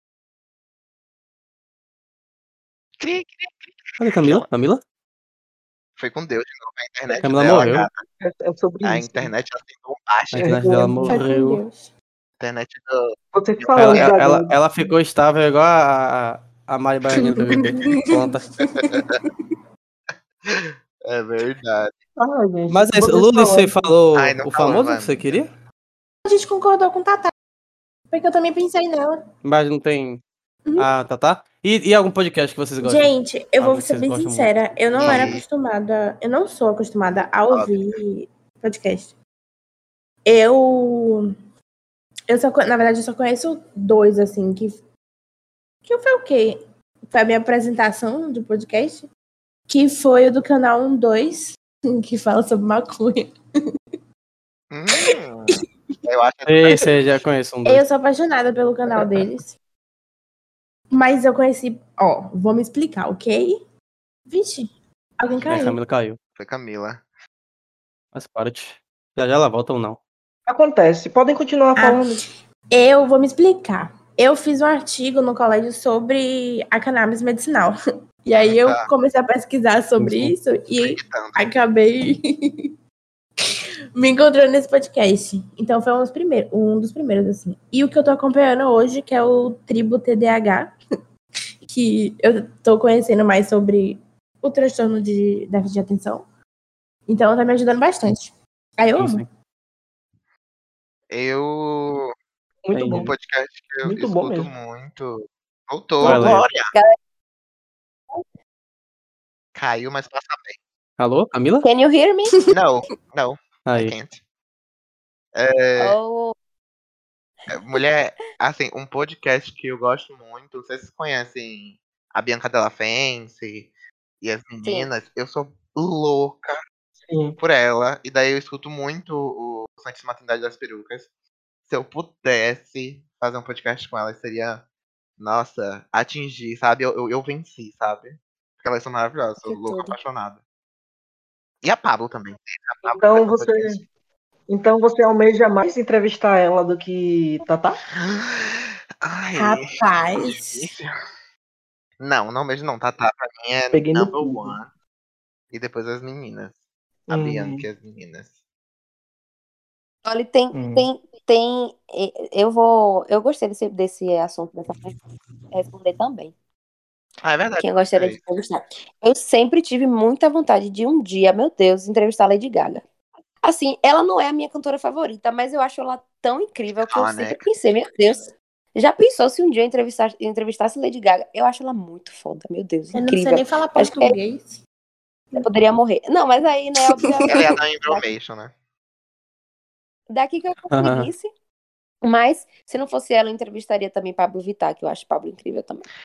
Cri, cri. Cadê Camila? Camila? Foi com Deus de novo, a internet Camila dela, morreu. gata. É sobre A isso. internet ela tem A bombaixa. internet dela Foi com né? morreu. Deus. internet do... Você Ela, falando ela, da ela, gaga. ela ficou estável igual a, a- a Mari Baianinha do BBB. Pronta. É verdade. Ah, gente, Mas é isso. vocês Lula, você falando- falou Ai, não o falou, famoso vai, que você amiga. queria? A gente concordou com o Tatá. Porque eu também pensei nela. Mas não tem. Uhum. Ah, tá, tá. E, e algum podcast que vocês gostam? Gente, eu Ah, vou vocês ser bem gostam muito. sincera. Eu não Sim. era acostumada. Eu não sou acostumada a Óbvio. ouvir podcast. Eu. Eu só, co- na verdade, eu só conheço dois, assim, que. Que foi o quê? Foi a minha apresentação de podcast. Que foi o do canal 12, que fala sobre maconha. Hum, eu acho que Ei, você já conhece um dois. Eu sou apaixonada pelo canal deles. Mas eu conheci. Ó, vou me explicar, ok? Vixe, alguém É, caiu. Camila caiu. foi Camila. Mas parte. Já já ela volta ou não. Acontece. Podem continuar Ah. falando. Eu vou me explicar. Eu fiz um artigo no colégio sobre a cannabis medicinal. E aí eu Tá. comecei a pesquisar sobre Uhum. isso e Gritando. acabei me encontrando nesse podcast. Então foi um dos primeiros, um dos primeiros assim. E o que eu tô acompanhando hoje, que é o Tribo TDAH, que eu tô conhecendo mais sobre o transtorno de déficit de atenção. Então tá me assim? ajudando bastante. Aí eu Sim, amo. sim. Eu. Muito Ainda. bom. Um podcast que eu né? Muito escuto bom mesmo. muito. Voltou, Vai, Léo. Glória! Caiu, mas passa Alô, Camila? Can you hear me? bem. Não, não, I Aí. can't. É, Oh, mulher, assim, um podcast que eu gosto muito. Vocês conhecem a Bianca Della Fence e as meninas? Eu sou louca Sim. por ela. E daí eu escuto muito o Santíssima Trindade das Perucas. Se eu pudesse fazer um podcast com elas, seria. Nossa, atingir, sabe? Eu, eu, eu venci, sabe? Porque elas são maravilhosas, sou Que louca, tudo. apaixonada. E a Pablo também. A Pablo Então faz um você- podcast. Então você almeja mais entrevistar ela do que Tatá? Ai, Rapaz. difícil. Não, não mesmo não, Tatá pra mim é Peguei no number pulo. one. E depois as meninas. A Hum. Bianca e as meninas. olha, tem, Hum. tem, tem. e- Eu vou. Eu gostei desse, desse assunto dessa responder também. Ah, é verdade. Quem eu gostaria de entrevistar. Eu sempre tive muita vontade de um dia, meu Deus, entrevistar a Lady Gaga. Assim, ela não é a minha cantora favorita, mas eu acho ela tão incrível que eu Ah, né? sempre pensei, meu Deus. Já pensou se um dia eu entrevistar, eu entrevistasse Lady Gaga? Eu acho ela muito foda, meu Deus, Eu não sei incrível. nem falar Acho que é- português. Eu poderia morrer. Não, mas aí, né, obviamente, Ela é da Embromation, né? daqui que eu Aham. conseguisse. Mas, se não fosse ela, eu entrevistaria também Pablo Vittar, que eu acho Pablo incrível também.